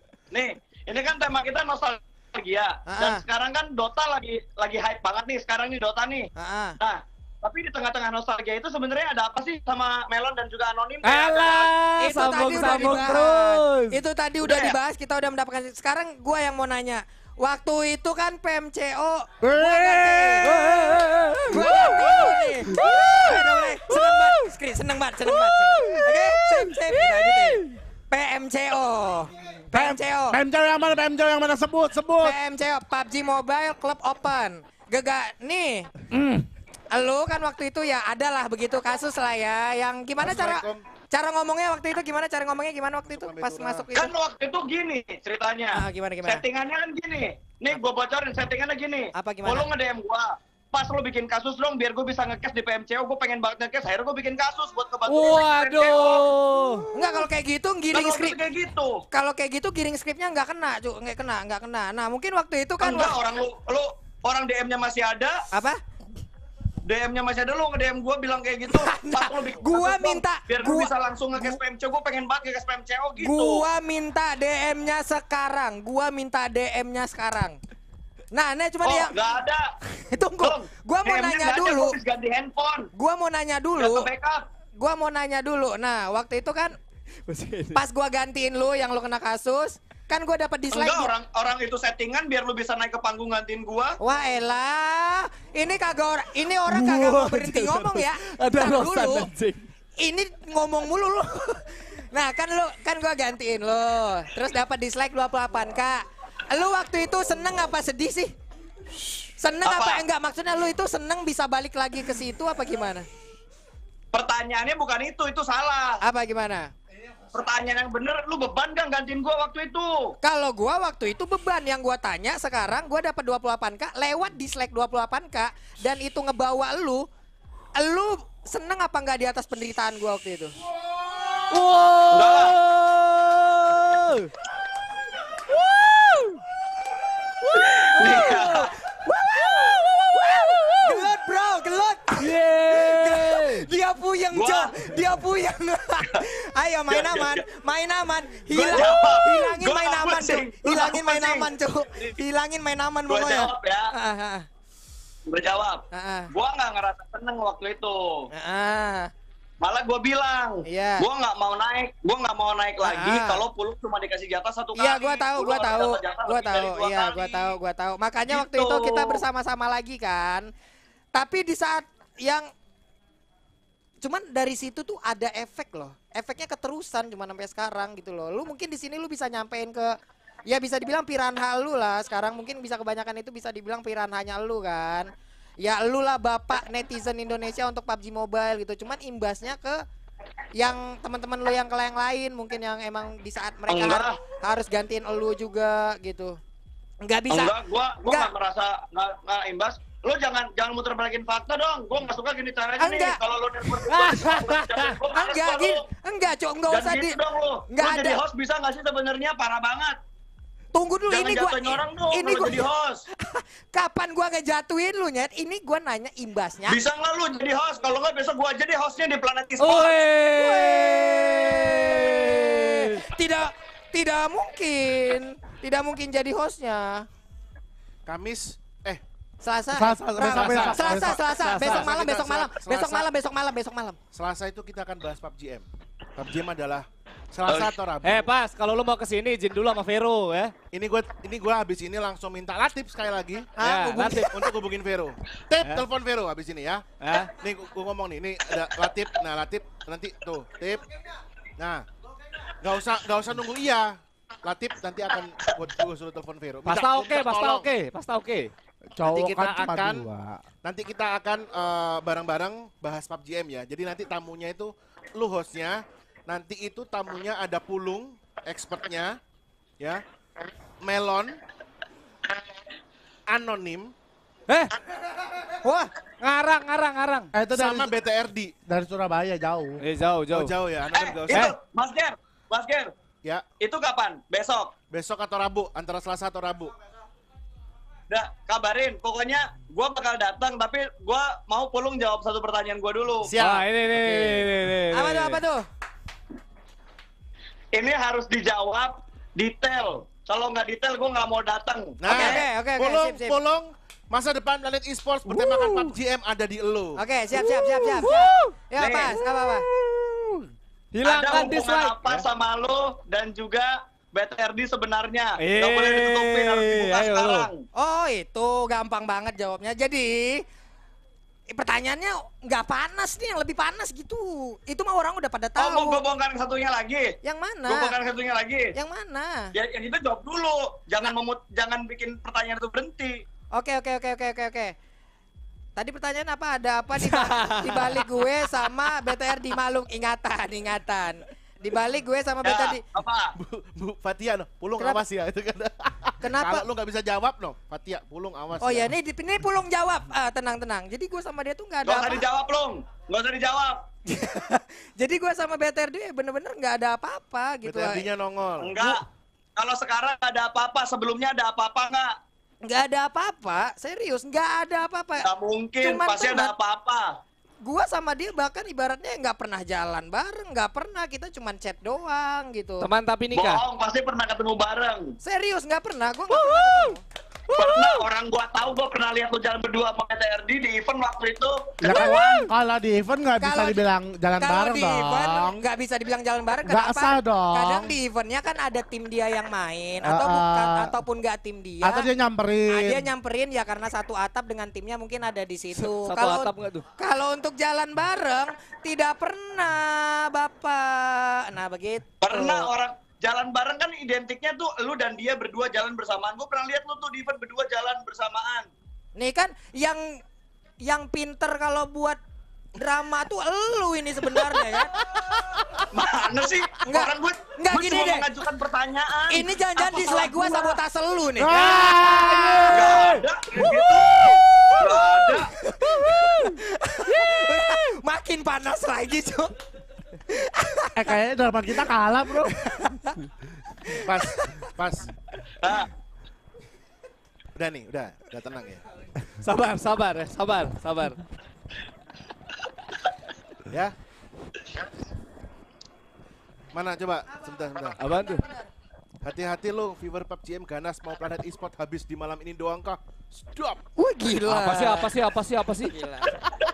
Nih, ini kan tema kita nostalgia. Dan Ah. sekarang kan Dota lagi lagi hype banget nih sekarang nih Dota nih. Heeh. Nah, tapi di tengah-tengah nostalgia itu sebenarnya ada apa sih sama Melon dan juga Anonim? Alah, itu tadi udah dibahas. terus. Itu tadi udah Udah ya? dibahas, kita udah mendapatkan. Sekarang gua yang mau nanya. Waktu itu kan PMCO Gua ganti nih. Seneng banget, seneng banget, seneng banget. seneng. Oke, sip, sip. PMCO. PMCO. PMCO yang mana? PMCO yang mana? Sebut, sebut. PMCO, PUBG Mobile Club Open. Gega, nih. Lu kan waktu itu ya adalah begitu kasus lah ya. Yang gimana cara cara ngomongnya waktu itu gimana? Cara ngomongnya gimana waktu itu pas masuk itu? Kan waktu itu gini ceritanya. Ah, gimana, gimana? Settingannya kan gini. Nih gue bocorin settingannya gini. Apa, gimana? Lu nge-DM gua. Pas lu bikin kasus dong biar gue bisa nge-cash di PMCO. Gue pengen banget nge-cash. Akhirnya gue bikin kasus buat kebantu Waduh. Enggak kalau kayak gitu giring Kan skrip. kayak gitu. Kalau kayak gitu giring skripnya nggak kena, Cuk. Nggak kena, nggak kena. Nah, mungkin waktu itu kan Enggak orang lu lu orang DM-nya masih ada. apa? DM-nya masih ada lu nge-DM gua bilang kayak gitu. Pas lu bikin Gua dong, minta- biar gue gua- bisa langsung nge-cash PMCO. Gue pengen banget nge-cash PMCO gitu. Gua minta DM-nya sekarang. Gua minta DM-nya sekarang. Nah, ini cuma Oh, dia. nggak ada. Tunggu. Tolong, Gua mau nanya nggak ada, dulu. gua ganti handphone. Gua mau nanya dulu. Gua mau nanya dulu. Nah, waktu itu kan pas gua gantiin lu yang lu kena kasus, kan gua dapat dislike. Enggak, orang orang itu settingan biar lu bisa naik ke panggung gantiin gua. Wah elah, ini kagak orang, ini orang kagak mau berhenti ngomong ya. Ada dulu, anjing. ini ngomong mulu lu. Nah kan lu kan gua gantiin lu, terus dapat dislike 28 kak. Lu waktu itu seneng apa sedih sih? Seneng apa? Apa? enggak? Maksudnya lu itu seneng bisa balik lagi ke situ apa gimana? Pertanyaannya bukan itu, itu salah. Apa gimana? Pertanyaan yang bener, lu beban gak gantiin gua waktu itu? Kalau gua waktu itu beban yang gua tanya sekarang gua dapat 28k lewat dislike 28k dan itu ngebawa lu lu seneng apa nggak di atas penderitaan gua waktu itu? Enggak lah. Iya. Gelut bro, gelut. Yeay. Dia puyeng, Gua- Cok. Dia puyeng. Ayo main Ya, ya, aman, ya. main aman. Hilang, hilangin main aman. Gua Hilangin main aman, Cok. Hilangin main aman Gua pokoknya. jawab ya. Ah, ah, ah. Gue jawab. Ah. Gua nggak ngerasa seneng waktu itu. Ah, Malah gua bilang, Iya. gua nggak mau naik, gua nggak mau naik lagi Ah. kalau Pulung cuma dikasih jatah satu kali. Iya, gua tahu, harus tahu, dari tahu, iya, gua tahu, gua tahu. Makanya waktu Gitu. itu kita bersama-sama lagi kan. Tapi di saat yang cuman dari situ tuh ada efek loh. Efeknya keterusan cuma sampai sekarang gitu loh. Lu mungkin di sini lu bisa nyampein ke ya bisa dibilang piranha lu lah. Sekarang mungkin bisa kebanyakan itu bisa dibilang piranhanya lu kan. Ya lu lah bapak netizen Indonesia untuk PUBG Mobile gitu. Cuman imbasnya ke yang teman-teman lu yang ke yang lain mungkin yang emang di saat mereka Enggak. har- harus gantiin elu juga gitu. Nggak bisa. Enggak, gua gua Enggak. nggak merasa nggak nggak imbas. Lu jangan jangan muter balikin fakta dong. Gua nggak suka gini caranya nih. Enggak. Kalau lu nelpon gua, gua males Enggak, gini, enggak, Cok, enggak usah gitu di dong lu. Nggak Lu jadi ada. host bisa nggak sih sebenarnya parah banget. Tunggu dulu Jangan ini gua orang dong ini kalau gua jadi host. kapan gua ngejatuhin lu nyet? Ini gua nanya imbasnya. Bisa nggak lu jadi host? Kalau nggak besok gua aja deh hostnya di Planet Esports. Woi. Tidak mungkin. Tidak mungkin jadi hostnya. Kamis Selasa. Selasa, Selasa, Selasa, besok. Selasa, Selasa. besok malam, besok malam, Selasa. besok malam, besok malam, besok malam. Selasa itu kita akan bahas PUBG M. PUBG M adalah Selasa atau Rabu. Eh pas, kalau lu mau ke sini izin dulu sama Vero ya. Ini gue ini gua habis ini langsung minta Latif sekali lagi Ah, Ya, nanti. untuk hubungin Vero. Tip Ya. telepon Vero habis ini ya. Ya. Nih gua, gua ngomong nih, ini ada Latif. Nah, Latif nanti tuh, Tip. Nah, nggak usah nggak usah nunggu iya. Latif nanti akan gua, gua suruh telepon Vero. Minta- Pasta oke, minta pasta oke, pasta oke. Cowok kita kan cuma akan- dua. Nanti kita akan eh, bareng-bareng bahas PUBG M ya. Jadi nanti tamunya itu lu hostnya. Nanti itu tamunya ada Pulung, expertnya, ya. Melon, Anonim, Eh, Wah, ngarang, ngarang, ngarang. Eh itu dari, sama BTRD. dari Surabaya jauh. Eh jauh, Oh, jauh. jauh ya, Eh, Anonim gak usah. itu, Mas Ger, Mas Ger, Ya, itu kapan? Besok. besok atau Rabu, antara Selasa atau Rabu. Udah, kabarin. Pokoknya gua bakal datang, tapi gua mau pulung jawab satu pertanyaan gua dulu. Siap. Wah, ini, ini, Oke. ini, ini, ini. apa tuh, apa tuh? Ini harus dijawab detail. Kalau nggak detail, gua nggak mau datang. Nah, Oke, oke, oke, oke, Pulung, sip, sip. Pulung, masa depan Planet Esports bertemakan PUBG M ada di elu. Oke, siap, siap, siap, siap. siap. Ya, Nih. pas, nggak apa-apa. Ada Hilangkan hubungan dislike. apa sama lo dan juga BTRD sebenarnya? Eh, Gak boleh ditutupin, harus dibuka ayo, sekarang. Oh, itu gampang banget jawabnya. Jadi, eh, pertanyaannya nggak panas nih, yang lebih panas gitu. Itu mah orang udah pada Oh, mau tahu. gue bongkar yang satunya lagi. Yang mana? Gue bongkar yang satunya lagi. Yang mana? Ya, yang itu jawab dulu. Jangan memut, jangan bikin pertanyaan itu berhenti. Oke oke oke oke oke oke. Tadi pertanyaan apa? Ada apa di balik gue sama BTR di Malung? Ingatan, ingatan. Di balik gue sama BTR di Ya, apa? Bu, Bu Fatia, no. Pulung Kenapa? awas ya itu kan. Kenapa? Kalau lu nggak bisa jawab, no. Fatia, Pulung awas. Oh ya. ya, ini di ini pulung jawab. Ah, tenang tenang. Jadi gue sama dia tuh nggak ada Gak usah dijawab, Lung. Gak usah dijawab. Jadi gue sama BTR dia bener-bener nggak ada apa-apa gitu. BTRD-nya nongol. Enggak. Kalau sekarang ada apa-apa, sebelumnya ada apa-apa nggak? Nggak ada apa-apa. Serius, nggak ada apa-apa. Nggak mungkin, Cuman pasti ada apa-apa. Gua sama dia bahkan ibaratnya nggak pernah jalan bareng, nggak pernah. Kita cuman chat doang gitu. Teman tapi nikah. Bohong, pasti pernah ketemu bareng. Serius nggak pernah. Gua nggak pernah ketemu. Pernah, orang gua tahu gua pernah lihat lu jalan berdua sama PTRD di event waktu itu. Ya kan, kalau di event nggak bisa dibilang jalan Kalau bareng di event dong. nggak bisa dibilang jalan bareng. Nggak Kenapa? sah dong. Kadang di eventnya kan ada tim dia yang main atau Uh, uh. bukan ataupun nggak tim dia. Atau dia nyamperin. Ah, dia nyamperin ya karena satu atap dengan timnya mungkin ada di situ. Satu Kalau atap nggak tuh? kalau untuk jalan bareng tidak pernah bapak. Nah begitu. Pernah orang jalan bareng kan identiknya tuh lu dan dia berdua jalan bersamaan. Gua pernah lihat lu tuh di event berdua jalan bersamaan. Nih kan yang yang pinter kalau buat drama tuh elu ini sebenarnya kan. Mana sih? Enggak. Orang gue, Enggak, gue gini cuma deh. mengajukan pertanyaan. Ini jangan-jangan dislike salah gua sabotase lu nih. Ah, ada gitu. Ada. Makin panas lagi, Cuk. Eh kayaknya dalaman kita kalah bro. Pas, pas. Nah, Udah nih, udah, udah tenang ya. Sabar, sabar ya, sabar, sabar. Ya. Mana coba? Sebentar, sebentar. Apaan tuh? Hati-hati lu, viewer PUBG M ganas mau Planet Esport habis di malam ini doang kah? Stop. Wah, gila. Apa sih, apa sih, apa sih, apa sih? Gila.